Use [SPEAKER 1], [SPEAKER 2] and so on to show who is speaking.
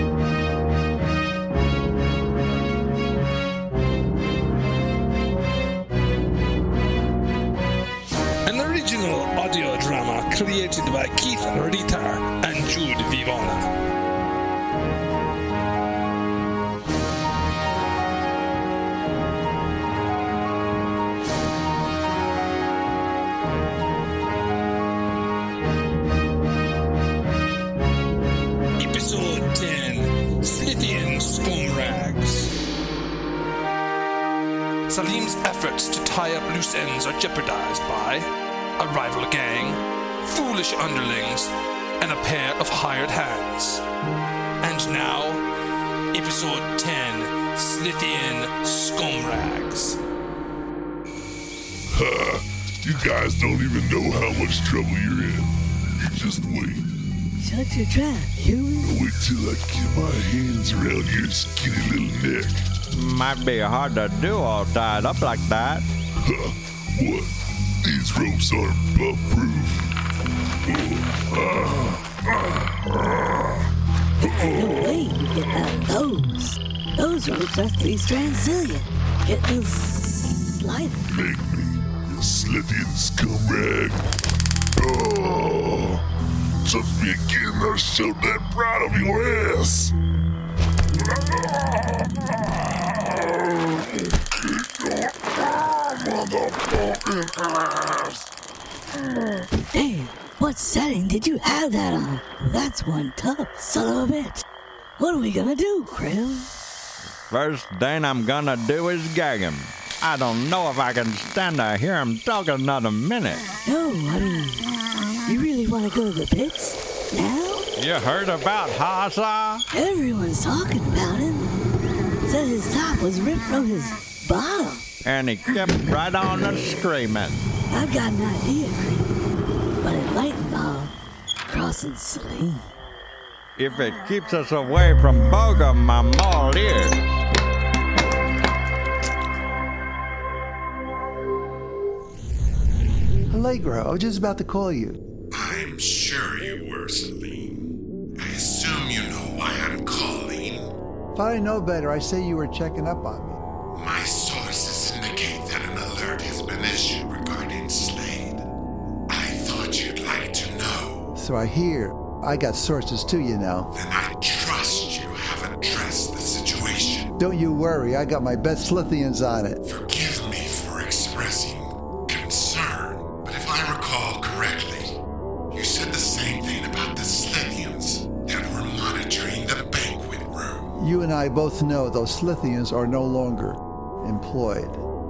[SPEAKER 1] original audio drama created by Keith Ritter and Jude Vivona. Episode 10 Scythian Scum Rags. Salim's efforts to tie up loose ends are jeopardized by a rival gang, foolish underlings, and a pair of hired hands. And now, episode 10 Slithian Scumrags.
[SPEAKER 2] Huh, you guys don't even know how much trouble you're in. You just wait.
[SPEAKER 3] Shut your trap, human.
[SPEAKER 2] Wait till I get my hands around your skinny little neck.
[SPEAKER 4] Might be hard to do all tied up like that.
[SPEAKER 2] Huh, what? These ropes aren't bump proof.
[SPEAKER 3] No way you get out of those. Those ropes are three strands zillion. Get no s- slider.
[SPEAKER 2] Make me a Slithian scumrag. Oh, touch me again, I'll shove that pride of your ass. Ah, Motherfucking ass.
[SPEAKER 3] Damn, what setting did you have that on? That's one tough son of a bitch. What are we gonna do, Krill?
[SPEAKER 4] First thing I'm gonna do is gag him. I don't know if I can stand to hear him talk another minute.
[SPEAKER 3] No, I mean, you really wanna go to the pits? Now?
[SPEAKER 4] You heard about Hassa?
[SPEAKER 3] Everyone's talking about him. Said his top was ripped from his bottom.
[SPEAKER 4] And he kept right on a screaming.
[SPEAKER 3] I've got an idea, Krill, but it might involve crossing Celine.
[SPEAKER 4] If it keeps us away from Bogum, I'm all ears.
[SPEAKER 5] Allegra, I was just about to call you.
[SPEAKER 6] I'm sure you were, Celine. I assume you know why I'm calling.
[SPEAKER 5] If I didn't know better, I say you were checking up on me.
[SPEAKER 6] My sources indicate that an alert has been issued regarding Slade. I thought you'd like to know.
[SPEAKER 5] So I hear. I got sources too, you know.
[SPEAKER 6] Then I trust you have addressed the situation.
[SPEAKER 5] Don't you worry, I got my best Slithians on it.
[SPEAKER 6] Forgive me for expressing concern, but if I recall correctly, you said the same thing about the Slithians that were monitoring the banquet room.
[SPEAKER 5] You and I both know those Slithians are no longer employed.